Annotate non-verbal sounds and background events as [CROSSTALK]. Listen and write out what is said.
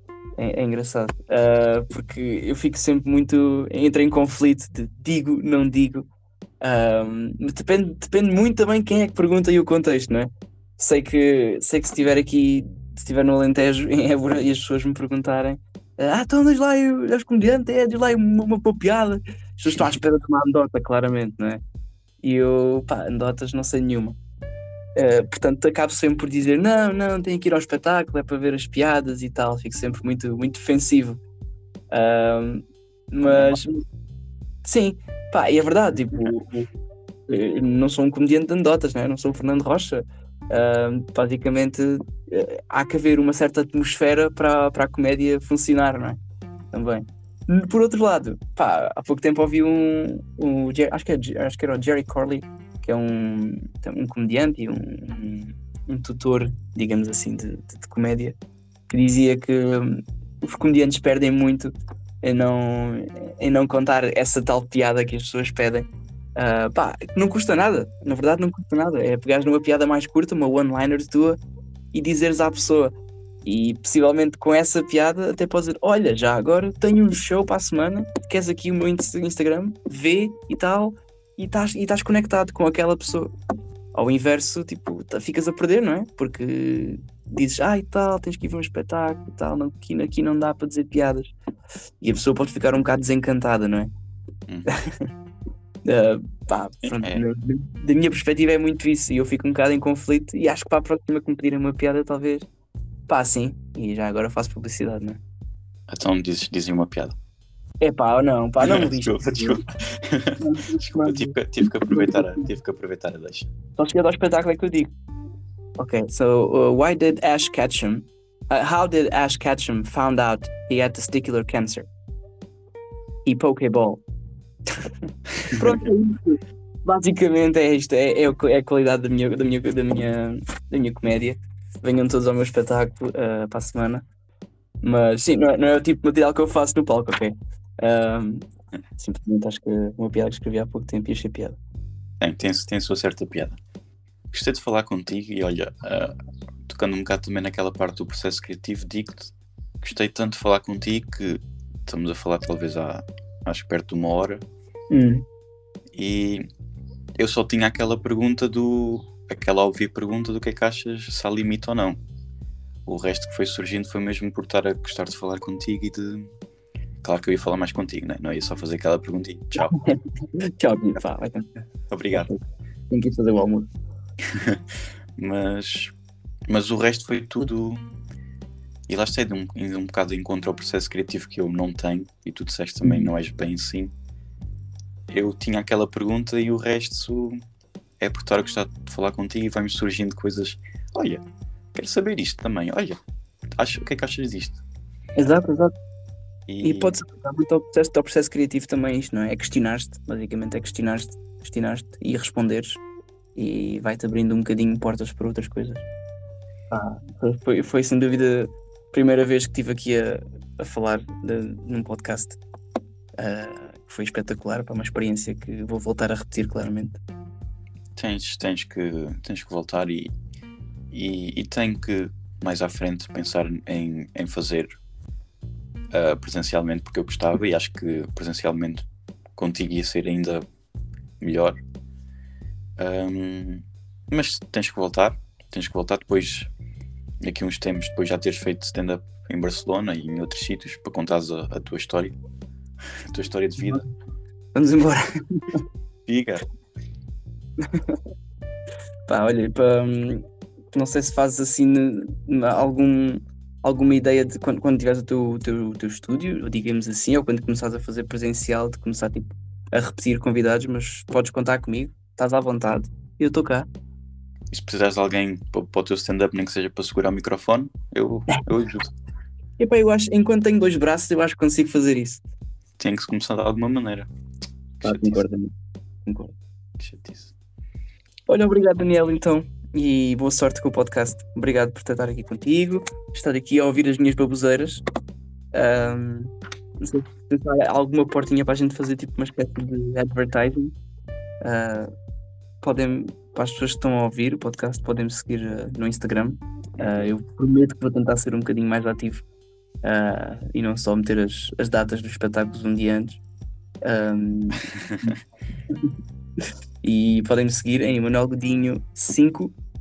É, é engraçado. Ah, porque eu fico sempre muito. Entro em conflito de digo, não digo. Mas depende, depende muito também quem é que pergunta e o contexto, não é? Sei que, sei que se estiver aqui, se estiver no Alentejo, [LAUGHS] em Évora, e as pessoas me perguntarem: Ah, então diz lá, eu- és comediante, é, diz lá uma, uma piada. As pessoas estão à espera de uma anedota, claramente, não é? E eu, pá, anedotas não sei nenhuma. Eh, portanto, acabo sempre por dizer: não, não, tenho que ir ao espetáculo, é para ver as piadas e tal. Fico sempre muito, muito defensivo. Ahm, mas, sim, pá, e é verdade. Tipo, não sou um comediante de anedotas, né? não sou o Fernando Rocha. Ahm, basicamente, eh, há que haver uma certa atmosfera para, para a comédia funcionar, não é? Também. Por outro lado, pá, há pouco tempo ouvi um, um acho, que é, Jer- acho que era o Jerry Corley, que é um, um comediante e um, um, um tutor, digamos assim, de, de- de comédia, que dizia que hum, os comediantes perdem muito em não, em não contar essa tal piada que as pessoas pedem. Ah, pá, não custa nada, na verdade não custa nada. É pegares numa piada mais curta, uma one-liner tua, e dizeres à pessoa. E possivelmente com essa piada até podes dizer: Olha, já agora tenho um show para a semana, queres aqui o meu ins- Instagram, vê e tal, e estás e estás conectado com aquela pessoa. Ao inverso, tipo, tá- ficas a perder, não é? Porque dizes, ah, e tal, tens que ir ver um espetáculo e tal, não, aqui, aqui não dá para dizer piadas. E a pessoa pode ficar um bocado desencantada, não é? Hum. Ah, pá, pronto, É. da minha perspectiva é muito isso e eu fico um bocado em conflito e acho que para a próxima que me pedirem uma piada, talvez, pá, sim, e já agora faço publicidade, não é? Então diz, dizem uma piada. É pá, ou não, pá, não me diz. desculpa, desculpa. desculpa tive, que, tive, que aproveitar a, tive que aproveitar a deixa. Só chegando ao espetáculo é que eu digo. Ok, so uh, why did Ash Ketchum, uh, how did Ash Ketchum found out he had testicular cancer? He pokeball. [LAUGHS] Pronto, é. Basicamente é isto, é, é, é a qualidade da minha, da, minha, da, minha, da minha comédia. Venham todos ao meu espetáculo uh, para a semana. Mas sim, não é, não é o tipo de material que eu faço no palco, ok? Um, simplesmente acho que uma piada que escrevi há pouco tempo e achei piada. Tem, tem, tem a sua certa piada. Gostei de falar contigo e olha, ah, tocando um bocado também naquela parte do processo criativo, digo-te, gostei tanto de falar contigo que estamos a falar talvez há, acho perto de uma hora Hum. e eu só tinha aquela pergunta do. aquela óbvia pergunta do que é que achas se há limite ou não. O resto que foi surgindo foi mesmo por estar a gostar de falar contigo e de. Claro que eu ia falar mais contigo, né? não ia só fazer aquela pergunta e tchau. [LAUGHS] Tchau, pá, tentar. Obrigado. Tenho que ir fazer o almoço. [LAUGHS] mas, mas o resto foi tudo. E lá está, indo um, um bocado em contra ao processo criativo que eu não tenho, e tu disseste também não és bem assim. Eu tinha aquela pergunta e o resto é por estar a gostar de falar contigo e vai-me surgindo coisas. Olha, quero saber isto também. Olha, acho, o que é que achas disto? Exato, exato. E, E pode ser muito ao processo, ao processo criativo também isto, não é? É questionar-te, basicamente é questionar-te, questionar-te e responderes e vai-te abrindo um bocadinho portas para outras coisas. Ah, foi- foi, sem dúvida a primeira vez que estive aqui a, a falar de- num podcast. Ah, foi espetacular, para uma experiência que vou voltar a repetir claramente. tens, tens, que, tens que voltar e, e, e tenho que mais à frente pensar em, em fazer ah, presencialmente porque eu gostava e acho que presencialmente contigo ia ser ainda melhor. Ahm, mas tens que voltar, tens que voltar depois, daqui a uns tempos, depois já teres feito stand-up em Barcelona e em outros sítios para contares a, a tua história, [LAUGHS] a tua história de vida. Vamos embora. Diga, Pá, olha, pá, hum, não sei se fazes assim ne- algum, alguma ideia de quando, quando tiveres o teu, teu, teu estúdio, digamos assim, ou quando começares a fazer presencial, de começar tipo, a repetir convidados, mas podes contar comigo, estás à vontade, e eu estou cá. e se precisares de alguém para, o teu stand-up, nem que seja para segurar o microfone, eu, eu ajudo. [LAUGHS] E pá, eu acho, enquanto tenho dois braços, eu acho que consigo fazer isso. Tem que se começar de alguma maneira. Chatice, concordo, concordo. que chatice. Olha, obrigado Daniel então e boa sorte com o podcast. Obrigado por estar aqui contigo, estar aqui a ouvir as minhas baboseiras. Ahm, não sei se há alguma portinha para a gente fazer tipo uma espécie de advertising. Ah, podem, para as pessoas que estão a ouvir o podcast, podem me seguir ah, no Instagram. Ah, eu prometo que vou tentar ser um bocadinho mais ativo ah, e não só meter as, as datas dos espetáculos um dia antes. Ahm, [LAUGHS] e podem me seguir em Manuel Godinho 5